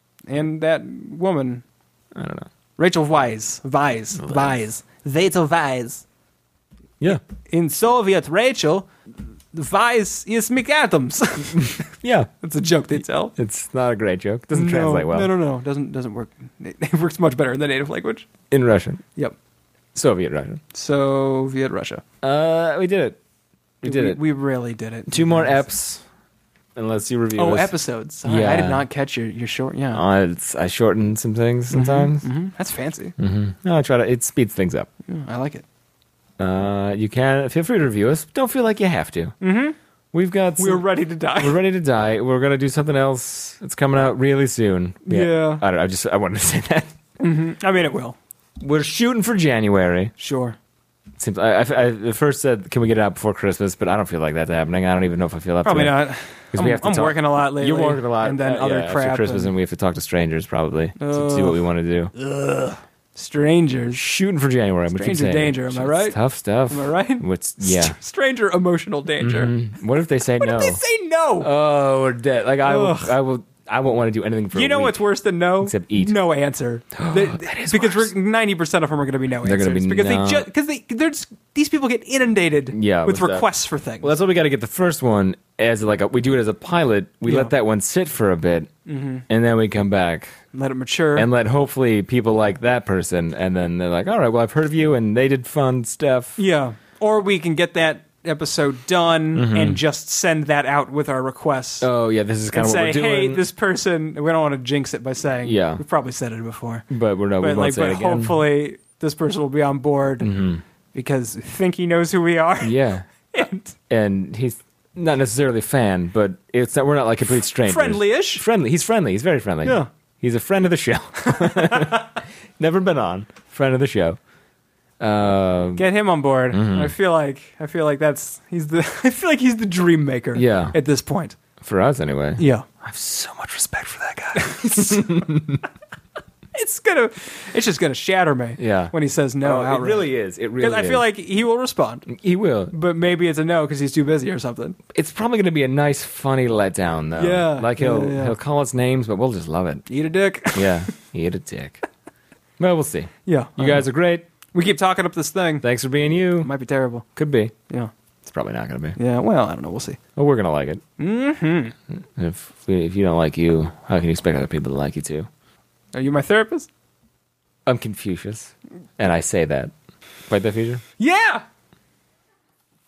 and that woman, I don't know. Rachel Weisz. Weisz. Weisz. Rachel Weisz. Yeah. In Soviet Rachel, Weiss is McAdams. Yeah. That's a joke they tell. It's not a great joke. Doesn't no, translate well No, no, no. Doesn't doesn't work. It, it works much better in the native language. in Russian, Yep. Soviet Russian. Soviet Russia. Uh, we did it. We did we, it. We really did it. Two more eps, unless you review. Oh, us. episodes. Sorry, I Yeah. did not catch your, your short. Yeah. Uh, it's, I shorten some things sometimes. Mhm. That's fancy. Mm, No, I try to. It speeds things up. I like it. Uh, you can feel free to review us. Don't feel like you have to. Mm-hmm. We've got. some- We're ready to die. We're ready to die. We're gonna do something else. It's coming out really soon. Yeah. I don't. know, I just. I wanted to say that. I mean, it will. We're shooting for January. Sure. Seems. I, I, I at first said, "Can we get it out before Christmas?" But I don't feel like that's happening. I don't even know if I feel up. Probably to it. not. 'Cause I'm, we have to I'm talk- working a lot lately. You're working a lot. And then uh, other yeah, after crap. Christmas, and, and we have to talk to strangers probably to see what we want to do. strangers. Shooting for January. I'm Stranger danger, am I right? Tough stuff. Am I right? What's yeah? Str- stranger emotional danger. What if they say no? They say no. Oh, we're dead. Like I, will, Ugh. I will, I won't want to do anything for. you a know week. what's worse than no? Except eat. No answer. because worse. ninety percent of them are going to be no They're answers gonna be because no. they because they they're just, these people get inundated Yeah, with with that. requests for things. Well, that's why we got to get the first one as like a, we do it as a pilot. Yeah. We Mm-hmm. let that one sit for a bit, and then we come back Let it mature. and let hopefully people like that person, and then they're like, all right, well, I've heard of you, and they did fun stuff. Yeah. Or we can get that episode done and just send that out with our requests. Mm-hmm. Oh yeah, this is kind and of what say, we're doing. hey, this person, we don't want to jinx it by saying, Yeah. Mm-hmm. We've probably said it before. but we're not. we But, won't like, say it but again. Mm-hmm. hopefully this person will be on board because I think he knows who we are. yeah, and and he's not necessarily a fan, but it's not, we're not like complete strangers. Friendly-ish. Friendly. He's friendly. He's very friendly. Yeah. He's a friend of the show. Never been on. Friend of the show. Um, get him on board. Mm-hmm. I feel like I feel like that's he's the I feel like he's the dream maker Yeah. at this point. for us, anyway. Yeah. I have so much respect for that guy. It's gonna it's just gonna shatter me. Yeah. When he says no Oh, it outright. really is. It really. because I feel like is. he will respond, he will. but maybe it's a no because he's too busy or something. It's probably going to be a nice, funny letdown, though. Yeah, Like he'll yeah, yeah. he'll call us names, but we'll just love it. Eat a dick. Yeah. he had a dick. Well, we'll see. Yeah. You guys are great. we keep talking up this thing. Thanks for being you. It might be terrible. Could be. Yeah. It's probably not going to be. Yeah. Well, I don't know. We'll see. Oh, we're gonna like it. Mm-hmm. If we, if you don't like you, how can you expect other people to like you too? Are you my therapist? I'm Confucius, and I say that. Quite the future. Yeah.